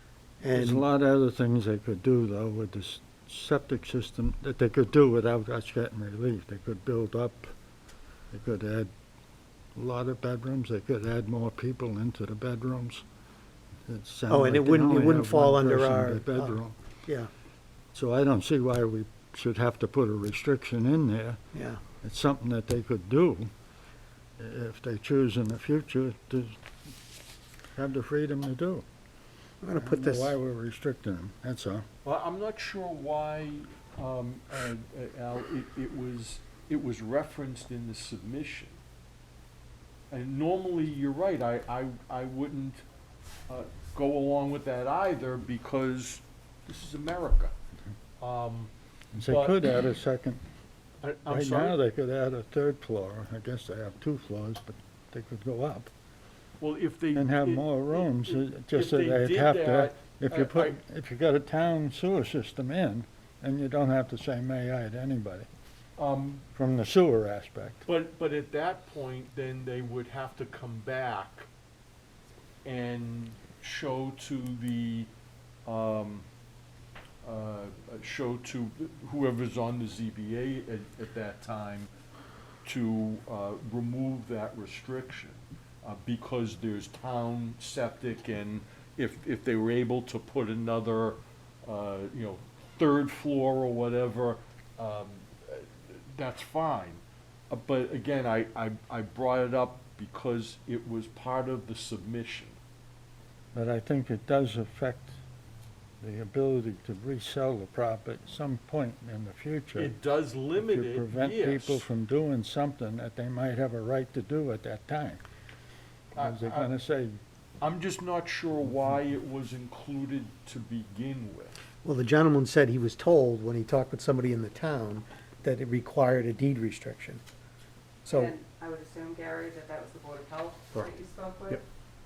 There's a And, lot of other things they could do, though, with this septic system, that they could do without us getting relief. They could build up, they could add a lot of bedrooms, they could add more people into the bedrooms. It sounded Oh, and like it they wouldn't- it only wouldn't have fall one under person our, per uh, Bedroom. yeah, So I don't see why we should have to put a restriction in there. yeah, It's something that they could do if they choose in the future to have the freedom to do. I'm gonna put I don't know this, Why we're restricting them, that's all. Well, I'm not sure why, um, uh, uh, Al, it, it was, it was referenced in the submission. And normally, you're right, I, I, I wouldn't, uh, go along with that either because this is America. Mm-hmm. Um, They But- could add a second, I, right I'm now, sorry, they could add a third floor, I guess they have two floors, but they could go up well, if they. and have it- more rooms, it- uh, just if that they they'd did have to, that, if you I- put, if you got a town sewer system in, and you don't have to say may I to anybody, Um, from the sewer aspect. But, but at that point, then they would have to come back and show to the, um, uh, uh, show to whoever's on the ZBA at, at that time to, uh, remove that restriction, uh, because there's town septic and if, if they were able to put another, uh, you know, third floor or whatever, um, that's fine. Uh, But again, I, I, I brought it up because it was part of the submission. But I think it does affect the ability to resell the property at some point in the future. It does limit To it, prevent people yes. from doing something that they might have a right to do at that time. I- Because they're I- gonna say, I'm just not sure why it was included to begin with. well, the gentleman said he was told when he talked with somebody in the town that it required a deed restriction. So, And I would assume, Gary, that that was the Board of Health that Correct. you spoke Yep. with?